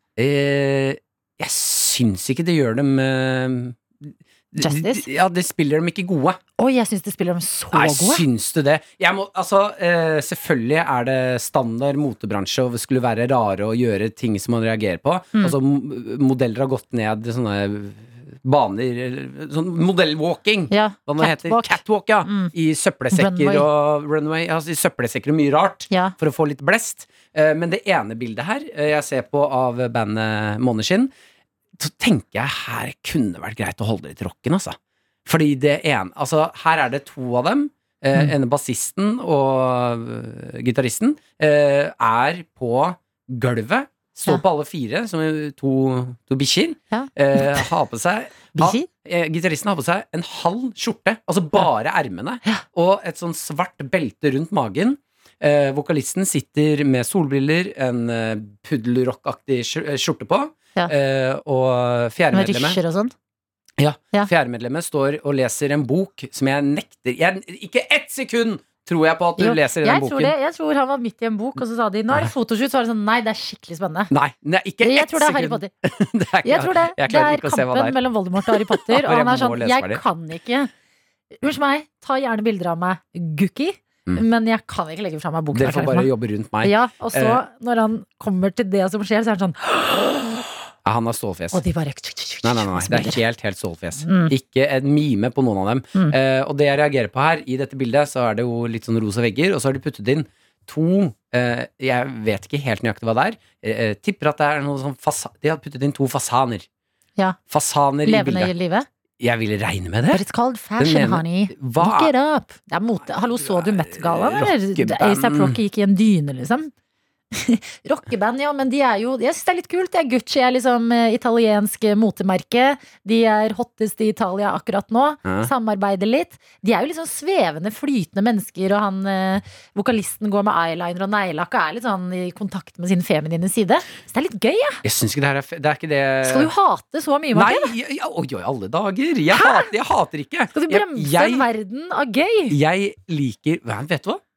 eh, Jeg syns ikke det gjør dem eh, Justice? Ja, det spiller dem ikke gode. Oi, jeg syns de spiller dem så Nei, gode. syns du det? Jeg må, altså, eh, selvfølgelig er det standard motebransje og det skulle være rare å gjøre ting som man reagerer på. Mm. Altså, m- modeller har gått ned sånne baner eller Sånn modellwalking. Ja, hva det heter. catwalk. Mm. Catwalk, ja. I søppelsekker Runway. og runway. Altså, I søppelsekker og mye rart. For å få litt blest. Eh, Men det ene bildet her eh, jeg ser på av bandet Måneskinn, så tenker jeg her kunne vært greit å holde det til rocken, altså. Fordi det ene Altså, her er det to av dem. Eh, Mm. Ene bassisten og øh, gitaristen eh, er på gulvet. Står på alle fire som er to, to bikkjer. Eh, har på seg ha, eh, Gitaristen har på seg en halv skjorte, altså bare ermene, og et sånn svart belte rundt magen. Eh, vokalisten sitter med solbriller, en eh, puddelrockaktig skj- eh, skjorte på, Ja. eh, og Med fjerdemedlemmet rysjer og sånn. ja. Fjerdemedlemmet står og leser en bok som jeg nekter jeg, Ikke ett sekund tror jeg på at du Jo, leser i jeg den tror boken. det, jeg tror han var midt i en bok, og så sa de nå er det fotoshoot. Så var det sånn nei, det er skikkelig spennende. Nei, nei, ikke jeg ett tror det er Harry sekund. Potter. Det er ikke- Jeg tror det. jeg det klarer er ikke å se hva det kampen er. mellom Voldemort og Harry Potter. For Og jeg han er må sånn lese Jeg ferdig. kan ikke Unnskyld meg, ta gjerne bilder av meg, Gukki, Mm. men jeg kan ikke legge fra meg boken. Dere jeg får klarer bare ikke meg. jobbe rundt meg. Ja, og så, Eh, når han kommer til det som skjer, så er han sånn ja, han har stålfjes. Og de bare Nei, nei, nei, Altså, det er helt, helt stålfjes. Mm. Ikke en mime på noen av dem. Mm. Eh, og det jeg reagerer på her, i dette bildet, så er det jo litt sånn rosa vegger, og så har de puttet inn to eh, Jeg vet ikke helt nøyaktig hva det er. Eh, eh, tipper at det er noe sånn fasa De har puttet inn to fasaner. Ja. Fasaner i Levende i bildet. livet. Jeg vil regne med But det. it's called fashion, Den ene- honey. Hva Look er- it up. Det er mote. Hallo, så du Met-gallaen, eller? Rockeband. ASAP Rocky gikk i en dyne, liksom. Rockeband, ja, men de er jo Jeg syns det er litt kult. Det er Gucci er liksom eh, italiensk eh, motemerke. De er hottest i Italia akkurat nå. Ja. Samarbeider litt. De er jo liksom svevende, flytende mennesker, og han eh, vokalisten går med eyeliner og neglelakk og er litt sånn i kontakt med sin feminine side. Så det er litt gøy, jeg. Jeg syns ikke det her er f Det er ikke det Skal du hate så mye, Martin? Eh, Nei, ja, ja, oi, oi, alle dager. Jeg, hater, jeg hater ikke. Skal du bremse en jeg, verden av gøy? jeg, jeg liker Nei, Vet du hva?